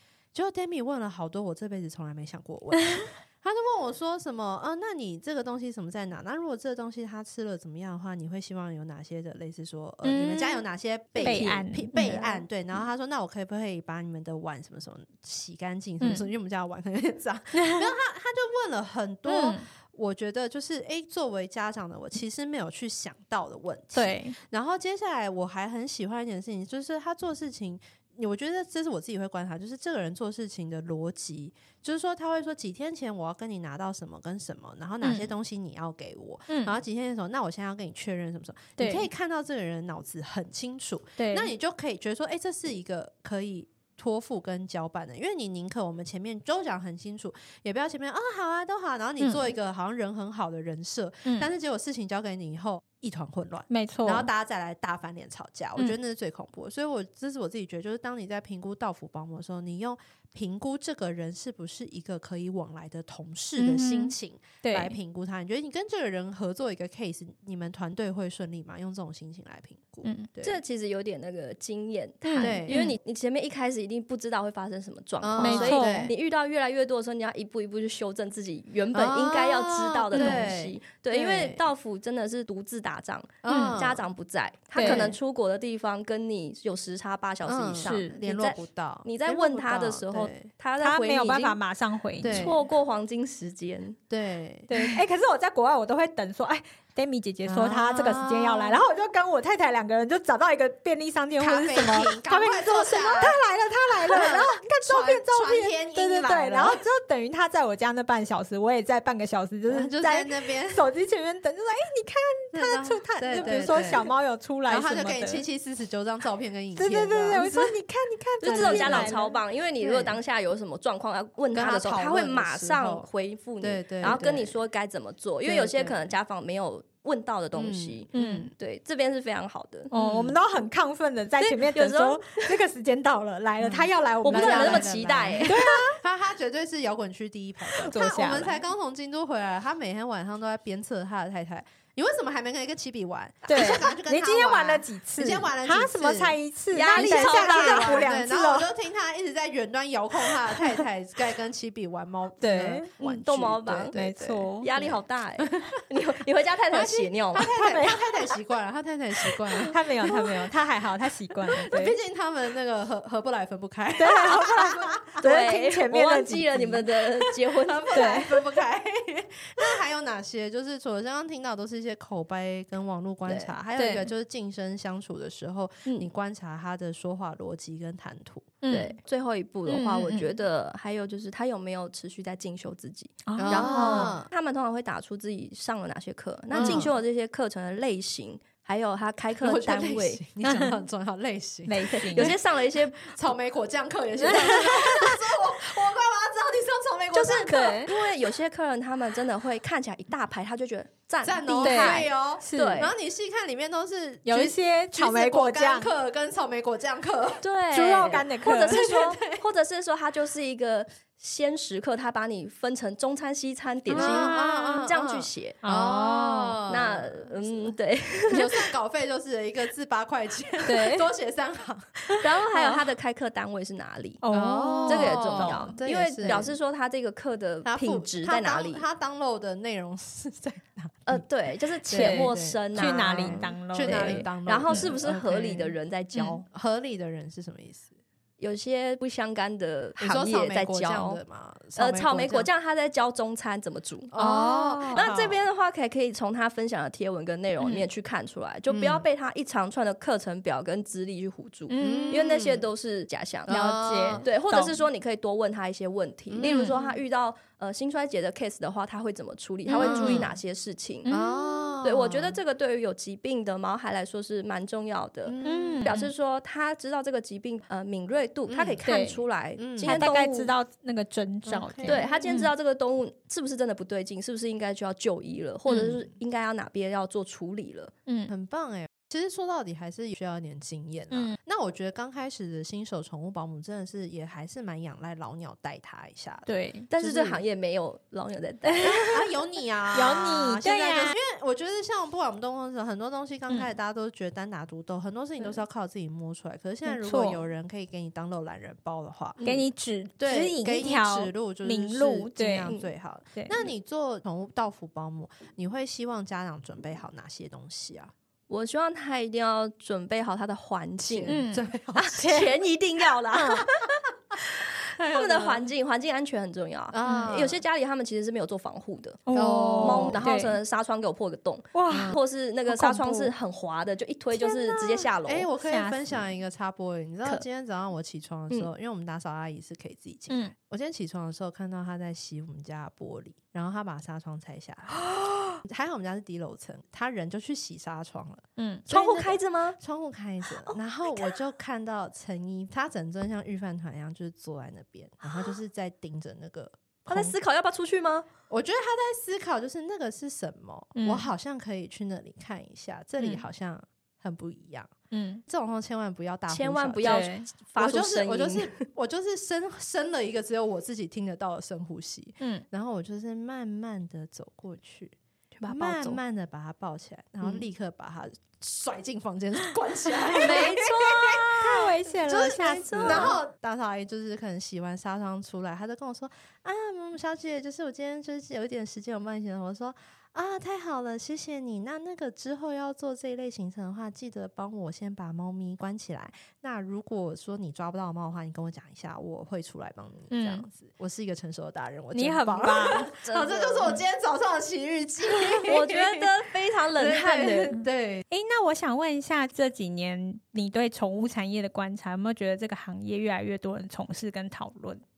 结果 Demi 问了好多我这辈子从来没想过问， 他就问我说什么？啊，那你这个东西什么在哪？那如果这个东西他吃了怎么样的话，你会希望有哪些的类似说，呃，你们家有嗯哪些备备品案品嗯备案？对。然后他说，那我可不可以把你们的碗什么什么洗干净什么嗯什么？因为我们家的碗很 脏。然后他他就问了很多，嗯我觉得就是诶，作为家长的我，其实没有去想到的问题。。对然后接下来我还很喜欢一件事情，就是他做事情，我觉得这是我自己会观察，就是这个人做事情的逻辑，就是说他会说几天前我要跟你拿到什么跟什么，然后哪些嗯东西你要给我，嗯然后几天的时候，那我现在要跟你确认什么时候，你对可以看到这个人脑子很清楚，对，那你就可以觉得说，哎、这是一个可以。托付跟交办的，因为你宁可我们前面都讲很清楚，也不要前面啊好啊都好，然后你嗯做一个好像人很好的人设，嗯但是结果事情交给你以后一团混乱。没错，然后大家再来大翻脸吵架，我觉得哦嗯那是最恐怖的。所以我这是我自己觉得，就是当你在评估到府保姆的时候，你用评估这个人是不是一个可以往来的同事的嗯心哼情、对来评估他。你觉得你跟这个人合作一个 case，你们团队会顺利吗？用这种心情来评估，嗯对，这其实有点那个经验嗯谈，对因为你你前面一开始一定不知道会发生什么状嗯况，没所以错你遇到越来越多的时候，你要一步一步去修正自己原本应该要知道的东西。对，哦对因为道府真的是独自打仗，嗯家长不在，他对可能出国的地方跟你有时差八小时以上，嗯是你联络在不到。你在联络问不他的到时候对他在他回你没已有办法经马上回对应。错过黄金时间。对对，哎、可是我在国外我都会等说，哎，Demi 姐姐说她这个时间要来，啊然后我就跟我太太两个人就找到一个便利 商店或者是什么厅嗯咖啡厅说什么，她来了，她来了， 然后看照片，传照传天片，鹰对对来对，了然后就等于她在我家那半小时，我也在半个小时，就然是 后就在在那 边，手机前面等，就说，哎、他出她对就比对如说对小猫有出来然什后么他的，就给你七七四十九张照片跟影对片，对对对，我这样说你看你 就看，这种照片家来长了嗯超棒，因为你如果对当下有什么状况要问跟他他的时候，讨他会论的马时上候回复你，对对然后跟对你说该怎么做，因为对有些对可能家访没有问到的东西，嗯。对，这边是非常好的。哦，我们都很亢奋的在前面所以等有时候说，这个时间到了，来了，她要来我我们不来知道家你来们那么了来期来待、欸 他他绝对是摇滚区第一排 的。坐他下我们来才刚从京都回来，他每天晚上都在鞭策他的太太。你为什么还没跟一个七比玩？ 对你现在赶快去跟你他今天玩玩了几次？今天玩了几啊？什么次才一次？压那力你等一超下大就了补两对次然后我哦。就听他一直在远端遥控他的太太在跟七比玩猫 对呃玩嗯逗具猫对棒对没对错压力好大哎、 你回你回家太太有血尿吗他？太太他太太习惯了，他太太习 惯了。他没有，他没有，他还好，他习惯了。毕对，竟他们那个合合不来分 不开，对，好 吧昨天听前面我那忘几记了集你们的结婚合不来 分不开。那还有哪些？就是除了刚刚听到，都是一些口碑跟网络观察，还有一个对就是近身相处的时候，嗯你观察他的说话逻辑跟谈 吐。对，最后一步的话，嗯嗯我嗯觉得还有就是他有没有持续在进修自己，嗯，然然后哦他们通常会打出自己上了哪些课，那嗯进修的这些课程的类型，还有他开课我的觉得单类位型，你讲的很重要，类型。类型有些上了一些， 草莓果酱课也 是这样，他说我我干嘛知道你上草莓果就酱是课？对因为有些客人他们真的会看起来一大排，他就觉得赞赞哦，厉害对，哦。是对然后你细看里面都是有一橘些橘草子莓果果酱干，课跟草莓果酱课，对，猪肉干的课或者是说，或者是说，他就是一个鲜食课，他把你分成中餐、西餐、点心啊这样去写。哦，那嗯，对， 有时候稿费就是一个字八块钱，对多写三行。然后还有他的开课单位是哪里，哦这个也重要懂这，也因为是表示说他这个课的他品附质他在哪当嗯里。他 download 的内容是在呃，对，就是浅或深啊，去哪里当去哪里对当 download 然后的嗯是不是合理的 OK 人在教？ 合理的人是什么意思？有些不相干的你说行草业在莓果酱教的。吗？呃，草莓果酱酱他在教中餐怎么煮，哦，那这边的话，可以可以从他分享的贴文跟内容里嗯面去看出来，就不要被他一长串的课程表跟资历去唬住，嗯因为那些都是假象。了解对，或者是懂说你可以多问他一些问题，嗯例如说他遇到呃心衰竭的 case 的话，他会怎么处理？他会注意哪些事情？嗯哦，对，我觉得这个对于有疾病的毛孩来说是蛮重要的。嗯表示说他知道这个疾病呃敏锐度，他可以嗯看对出来。嗯今他天大动概物知道那个征兆 OK，这样，对他今天知道这个动物是不是真的不对劲，是不是应该就要就医了，或者是应该要哪边要做处理了。嗯，很棒哎、其实说到底还是需要一点经验啊。嗯那我觉得刚开始的新手宠物保姆真的是也还是蛮仰赖老鸟带他一下的。对，但是就这是行业没有老鸟在 带，啊，有你啊，有你现对在就是呀因为我觉得像不管我们动工的时候，很多东西刚开始嗯大家都觉得单打独斗，很多事情都是要靠自己摸出来。可是现在没如果错有人可以给你当漏懒人包的话，给你指指对，引给一你条指路就是明是路尽对量最好的。对那你做宠物到府保姆，你会希望家长准备好哪些东西啊？我希望他一定要准备好他的环境，嗯准备好啊，钱一定要啦。 他们的呢环境，环境安全很重要。啊有些家里他们其实是没有做防护的，哦嗯猫，然后对可能纱窗给我破个洞，哇，或是那个好纱恐窗怖是很滑的，就一推就是直接下楼。哎、我可以吓分死享一个插播欸而已。你知道可今天早上我起床的时候，因为我们打扫阿姨是可以自己进来。嗯，我今天起床的时候看到她在洗我们家的玻璃，然后她把纱窗 拆下来。还好我们家是低楼层，她人就去洗纱窗了，嗯，窗户所以那个开着吗？窗户开 着，Oh 然后我就看到陈一，她整尊像御饭团一样，就是坐在那边，然后就是在盯着那个。 他在思考要不要出去吗？我觉得他在思考，就是那个是什么，嗯我好像可以去那里看一下，这里嗯好像很不一样。嗯，这种话千万不要大呼小叫，千万不要对发我出就声是音。我就是我就是深深了一个只有我自己听得到的深呼吸，嗯，然后我就是慢慢的走过去，把它抱慢走。慢的把它抱起来，然后嗯立刻把它甩进房间关起 来。没错，太危险就了，是吓死了，然后打扫阿姨就是可能洗完纱窗出来，她就跟我说：“啊，某某小姐，就是我今天就是有一点时间，我帮你洗了。”我说：“啊，太好了，谢谢你。那那个之后要做这一类行程的话，记得帮我先把猫咪关起来。那如果说你抓不到猫的话，你跟我讲一下，我会出来帮你。这样嗯子，我是一个成熟的大人，我你真很棒。 棒，好，这就是我今天早上的奇遇 记。我觉得非常冷汗对的。对对，诶，那我想问一下，这几年你对宠物产业的观察，有没有觉得这个行业越来越多人从事跟讨论？